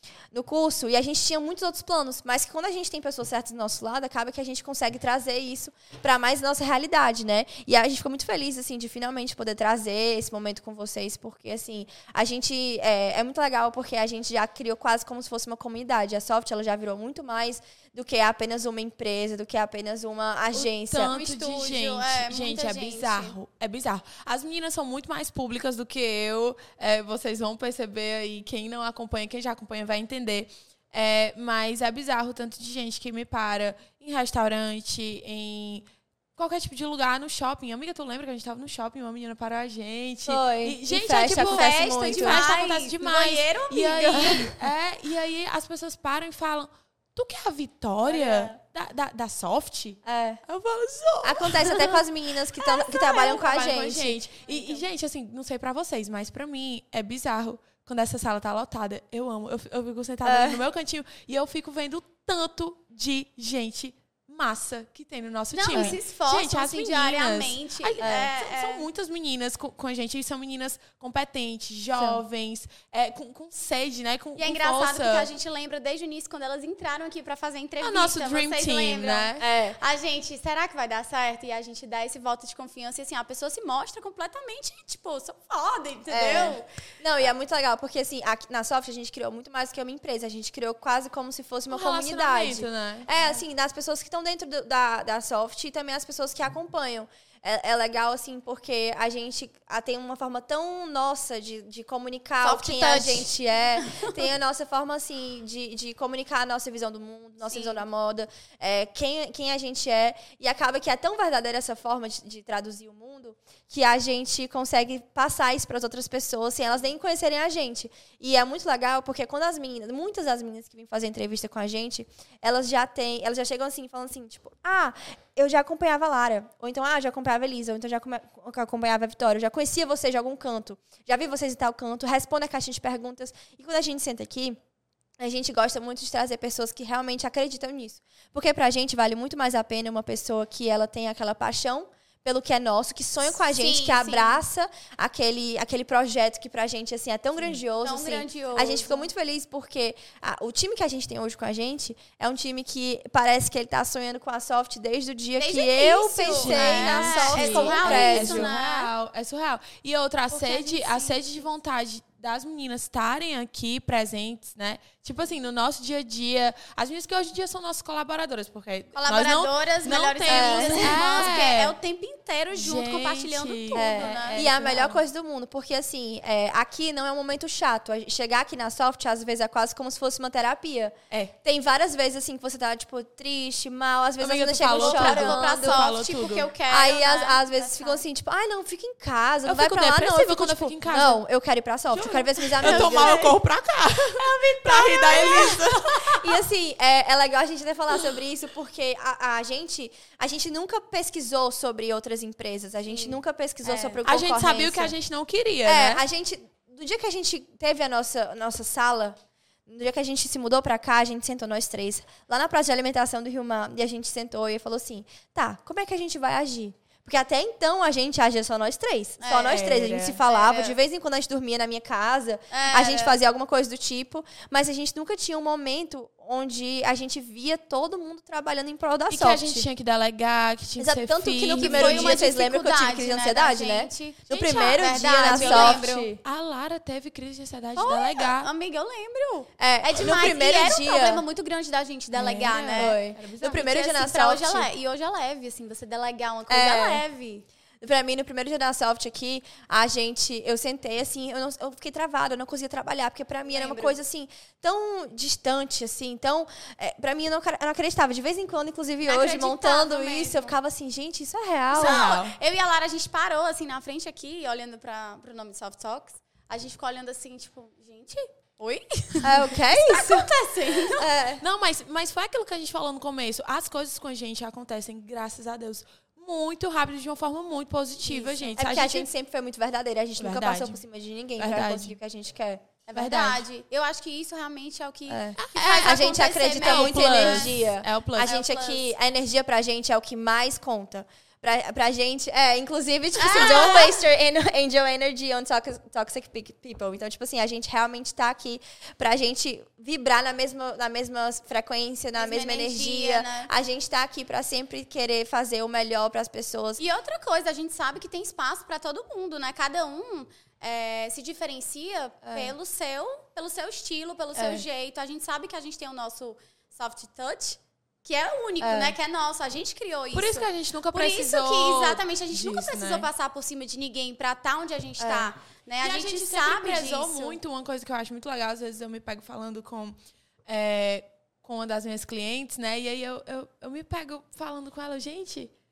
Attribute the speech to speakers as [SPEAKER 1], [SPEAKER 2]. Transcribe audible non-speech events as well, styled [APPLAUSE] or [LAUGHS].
[SPEAKER 1] no curso e a gente tinha muitos outros planos, mas que quando a gente tem pessoas certas do nosso lado, acaba que a gente consegue trazer isso para mais nossa realidade, né? E a gente ficou muito feliz, assim, de finalmente poder trazer esse momento com vocês, porque, assim, a gente. É, é muito legal porque a gente já criou quase como se fosse uma comunidade. A Soft, ela já virou muito mais do que apenas uma empresa, do que apenas uma agência.
[SPEAKER 2] O tanto
[SPEAKER 3] Um
[SPEAKER 2] de
[SPEAKER 3] estúdio,
[SPEAKER 2] gente.
[SPEAKER 3] é,
[SPEAKER 2] gente, é
[SPEAKER 3] gente.
[SPEAKER 2] bizarro. É bizarro. As meninas são muito mais públicas do que eu. É, vocês vão perceber aí. Quem não acompanha, quem já acompanha vai entender. É, mas é bizarro o tanto de gente que me para em restaurante, em qualquer tipo de lugar, no shopping. Amiga, tu lembra que a gente tava no shopping, uma menina parou a gente.
[SPEAKER 1] Foi.
[SPEAKER 2] E, gente,
[SPEAKER 1] festa
[SPEAKER 2] é tipo
[SPEAKER 1] acontece
[SPEAKER 2] festa,
[SPEAKER 1] muito.
[SPEAKER 2] em festa
[SPEAKER 3] Demais.
[SPEAKER 2] acontece demais.
[SPEAKER 3] banheiro,
[SPEAKER 2] E aí,
[SPEAKER 3] amiga.
[SPEAKER 2] é, e aí as pessoas param e falam: Tu que é a Vitória da, da, da Soft?
[SPEAKER 1] É.
[SPEAKER 2] Eu falo, sou.
[SPEAKER 1] Acontece até com as meninas que, tão, que trabalham com a
[SPEAKER 2] Trabalham
[SPEAKER 1] gente.
[SPEAKER 2] E, e, gente, assim, não sei pra vocês, mas pra mim é bizarro quando essa sala tá lotada. Eu amo. Eu, eu fico sentada
[SPEAKER 1] É.
[SPEAKER 2] no meu cantinho e eu fico vendo tanto de gente massa que tem no nosso
[SPEAKER 3] Não,
[SPEAKER 2] time.
[SPEAKER 3] e se esforçam,
[SPEAKER 2] Gente, as
[SPEAKER 3] assim,
[SPEAKER 2] meninas.
[SPEAKER 3] diariamente.
[SPEAKER 2] Ai,
[SPEAKER 3] É,
[SPEAKER 2] são,
[SPEAKER 3] é.
[SPEAKER 2] são muitas meninas com, com a gente e são meninas competentes, jovens, é, com, com sede, né? Com,
[SPEAKER 3] E é
[SPEAKER 2] com
[SPEAKER 3] engraçado
[SPEAKER 2] força.
[SPEAKER 3] porque a gente lembra desde o início, quando elas entraram aqui pra fazer a
[SPEAKER 2] É
[SPEAKER 3] entrevista.
[SPEAKER 2] o nosso Dream
[SPEAKER 3] vocês
[SPEAKER 2] Team,
[SPEAKER 3] lembram?
[SPEAKER 2] né?
[SPEAKER 1] É.
[SPEAKER 3] A gente, será que vai dar certo? E a gente dá esse voto de confiança e assim, a pessoa se mostra completamente, tipo, sou foda, entendeu?
[SPEAKER 1] É. Não, e é muito legal, porque assim, aqui na Soft a gente criou muito mais do que uma empresa. A gente criou quase como se fosse uma
[SPEAKER 2] Um
[SPEAKER 1] comunidade.
[SPEAKER 2] né?
[SPEAKER 1] É, assim, das pessoas que estão dentro do- da, da Soft e também as pessoas que acompanham. É, é legal, assim, porque a gente tem uma forma tão nossa de, de comunicar
[SPEAKER 3] Soft
[SPEAKER 1] quem a
[SPEAKER 3] touch.
[SPEAKER 1] gente é. [LAUGHS] Tem a nossa forma, assim, de, de comunicar a nossa visão do mundo, nossa
[SPEAKER 3] Sim.
[SPEAKER 1] visão da moda, é, quem, quem a gente é. E acaba que é tão verdadeira essa forma de, de traduzir o mundo que a gente consegue passar isso para as outras pessoas sem elas nem conhecerem a gente. E é muito legal porque quando as meninas, muitas das meninas que vêm fazer entrevista com a gente, elas já têm, elas já chegam assim, falando assim, tipo, ah, eu já acompanhava a Lara. Ou então, ah, já acompanhava a Elisa. Ou então, já acompanhava a Vitória. Eu já conhecia vocês de algum canto. Já vi vocês em tal canto. Responda a caixinha de perguntas. E quando a gente senta aqui, a gente gosta muito de trazer pessoas que realmente acreditam nisso. Porque pra gente vale muito mais a pena uma pessoa que ela tem aquela paixão pelo que é nosso, que sonha com a gente,
[SPEAKER 3] Sim,
[SPEAKER 1] que
[SPEAKER 3] sim.
[SPEAKER 1] abraça aquele, aquele projeto que pra gente, assim, é tão grandioso.
[SPEAKER 3] Tão
[SPEAKER 1] assim.
[SPEAKER 3] grandioso.
[SPEAKER 1] A gente ficou muito feliz porque a- o time que a gente tem hoje com a gente é um time que parece que ele tá sonhando com a Soft desde o dia
[SPEAKER 3] Desde
[SPEAKER 1] que eu pensei
[SPEAKER 3] né?
[SPEAKER 1] na Soft
[SPEAKER 3] É
[SPEAKER 1] como
[SPEAKER 3] surreal
[SPEAKER 1] prédio.
[SPEAKER 3] isso,
[SPEAKER 2] É
[SPEAKER 3] né?
[SPEAKER 2] surreal, é surreal. E outra, a
[SPEAKER 3] Porque a
[SPEAKER 2] sede,
[SPEAKER 3] gente
[SPEAKER 2] a
[SPEAKER 3] sente.
[SPEAKER 2] sede de vontade das meninas estarem aqui presentes, né? Tipo assim, no nosso dia a dia. As meninas que hoje em dia são nossas colaboradoras, porque
[SPEAKER 3] Colaboradoras,
[SPEAKER 2] nós não, não
[SPEAKER 3] melhores
[SPEAKER 2] temos, é.
[SPEAKER 3] irmãs, porque é o tempo inteiro junto,
[SPEAKER 2] Gente,
[SPEAKER 3] compartilhando tudo,
[SPEAKER 1] É,
[SPEAKER 3] né?
[SPEAKER 1] e é a
[SPEAKER 2] surreal.
[SPEAKER 1] melhor coisa do mundo, porque assim, é, aqui não é um momento chato. A- Chegar aqui na Soft, às vezes, é quase como se fosse uma terapia.
[SPEAKER 2] É.
[SPEAKER 1] Tem várias vezes, assim, que você tá, tipo, triste, mal, às vezes
[SPEAKER 2] Amiga,
[SPEAKER 1] as meninas chegam
[SPEAKER 2] falou
[SPEAKER 3] Eu vou pra
[SPEAKER 1] chorando.
[SPEAKER 3] soft
[SPEAKER 2] tudo.
[SPEAKER 3] porque eu quero.
[SPEAKER 1] Aí,
[SPEAKER 3] né?
[SPEAKER 1] às, às vezes, ficam assim, tipo, ai, não, fica em casa, não
[SPEAKER 2] Eu
[SPEAKER 1] vai
[SPEAKER 2] fico
[SPEAKER 1] pra lá, não. Eu fico,
[SPEAKER 2] quando eu
[SPEAKER 1] tipo,
[SPEAKER 2] fico em casa.
[SPEAKER 1] não, eu quero ir pra Soft, eu quero ver as minhas amigas.
[SPEAKER 2] Eu tô mal, eu corro pra cá. [LAUGHS] pra rir da Elisa.
[SPEAKER 1] E assim, é, é legal a gente até falar sobre isso, porque a, a gente a gente nunca pesquisou sobre outras empresas, a gente nunca pesquisou sobre
[SPEAKER 2] A gente sabia o que a gente não queria,
[SPEAKER 1] É,
[SPEAKER 2] né?
[SPEAKER 1] a gente. No dia que a gente teve a nossa, nossa sala, no dia que a gente se mudou pra cá, a gente sentou nós três, lá na praça de alimentação do Rio Mar, e a gente sentou e falou assim: tá, como é que a gente vai agir? Porque até então a gente agia só nós três. Só
[SPEAKER 3] É,
[SPEAKER 1] nós três. A gente
[SPEAKER 2] era,
[SPEAKER 1] se falava,
[SPEAKER 3] era.
[SPEAKER 1] de vez em quando a gente dormia na minha casa, a
[SPEAKER 3] Era.
[SPEAKER 1] gente fazia alguma coisa do tipo, mas a gente nunca tinha um momento onde a gente via todo mundo trabalhando em prol da
[SPEAKER 2] E que
[SPEAKER 1] sorte.
[SPEAKER 2] a gente tinha que delegar, que tinha
[SPEAKER 1] Exato,
[SPEAKER 2] que ser
[SPEAKER 1] tanto que no primeiro
[SPEAKER 3] foi
[SPEAKER 1] dia, vocês lembram que eu tive crise de
[SPEAKER 3] né,
[SPEAKER 1] ansiedade,
[SPEAKER 3] da
[SPEAKER 1] né?
[SPEAKER 3] gente.
[SPEAKER 1] No
[SPEAKER 2] Gente,
[SPEAKER 1] primeiro
[SPEAKER 3] é
[SPEAKER 1] dia
[SPEAKER 3] verdade,
[SPEAKER 1] na
[SPEAKER 3] eu
[SPEAKER 1] Soft.
[SPEAKER 3] lembro.
[SPEAKER 2] A Lara teve crise de ansiedade de delegar.
[SPEAKER 3] Amiga, eu lembro.
[SPEAKER 1] É,
[SPEAKER 3] É demais.
[SPEAKER 1] no primeiro
[SPEAKER 3] e era
[SPEAKER 1] dia.
[SPEAKER 3] um problema muito grande da gente delegar,
[SPEAKER 2] Era.
[SPEAKER 3] né?
[SPEAKER 1] Foi. No primeiro
[SPEAKER 3] Porque,
[SPEAKER 1] dia na
[SPEAKER 3] assim, pra
[SPEAKER 1] Soft.
[SPEAKER 3] hoje é le- E hoje é leve, assim, você delegar uma coisa
[SPEAKER 1] É.
[SPEAKER 3] é leve.
[SPEAKER 1] Pra mim, no primeiro dia da Soft aqui, a gente, eu sentei assim, eu, não- eu fiquei travada, eu não conseguia trabalhar, porque pra mim era uma coisa assim, tão distante, assim, tão. É, pra mim, eu não, eu não acreditava. De vez em quando, inclusive hoje, montando
[SPEAKER 3] mesmo.
[SPEAKER 1] isso, eu ficava assim, gente, isso é real.
[SPEAKER 2] Isso é real.
[SPEAKER 3] Eu e a Lara, a gente parou, assim, na frente aqui, olhando pra, pro nome de Soft Talks. A gente ficou olhando assim, tipo, gente, oi?
[SPEAKER 1] É, o que é isso?
[SPEAKER 3] Acontecendo.
[SPEAKER 1] É.
[SPEAKER 2] Não, mas, mas foi aquilo que a gente falou no começo. As coisas com a gente acontecem, graças a Deus, muito rápido, de uma forma muito positiva, gente.
[SPEAKER 1] É porque a gente sempre foi muito verdadeira, a gente nunca
[SPEAKER 2] Verdade.
[SPEAKER 1] passou por cima de ninguém pra
[SPEAKER 2] Verdade.
[SPEAKER 1] conseguir o que a gente quer.
[SPEAKER 3] É verdade. Eu acho que isso realmente é o que,
[SPEAKER 1] É.
[SPEAKER 3] que faz
[SPEAKER 1] a gente acredita
[SPEAKER 3] mesmo.
[SPEAKER 1] muito em
[SPEAKER 2] plus.
[SPEAKER 1] energia.
[SPEAKER 2] É o plus.
[SPEAKER 1] A
[SPEAKER 2] É o
[SPEAKER 1] gente
[SPEAKER 3] plus.
[SPEAKER 1] aqui, a energia pra gente é o que mais conta. Pra, pra gente, é, inclusive, tipo assim, don't waste your [LAUGHS] angel energy on toxic, toxic pe- people. Então, tipo assim, a gente realmente tá aqui pra gente vibrar na mesma, na mesma frequência, na
[SPEAKER 3] Mesma
[SPEAKER 1] mesma
[SPEAKER 3] energia,
[SPEAKER 1] energia.
[SPEAKER 3] né?
[SPEAKER 1] A gente tá aqui pra sempre querer fazer o melhor pras pessoas.
[SPEAKER 3] E outra coisa, a gente sabe que tem espaço para todo mundo, né? Cada um é, se diferencia pelo seu, pelo seu estilo, pelo seu
[SPEAKER 1] É.
[SPEAKER 3] jeito. A gente sabe que a gente tem o nosso soft touch, que é único, né? Que é nosso. A gente criou isso.
[SPEAKER 2] Por isso que a gente nunca
[SPEAKER 3] Por isso
[SPEAKER 2] precisou.
[SPEAKER 3] que, exatamente, a gente nunca
[SPEAKER 2] disso,
[SPEAKER 3] precisou
[SPEAKER 2] né?
[SPEAKER 3] passar por cima de ninguém pra estar onde a gente tá. Né?
[SPEAKER 2] E
[SPEAKER 3] A, gente,
[SPEAKER 2] sempre
[SPEAKER 3] sabe
[SPEAKER 2] prezou
[SPEAKER 3] disso.
[SPEAKER 2] muito uma coisa que eu acho muito legal. Às vezes eu me pego falando com, é, com uma das minhas clientes, né? E aí eu, eu, eu me pego falando com ela, gente.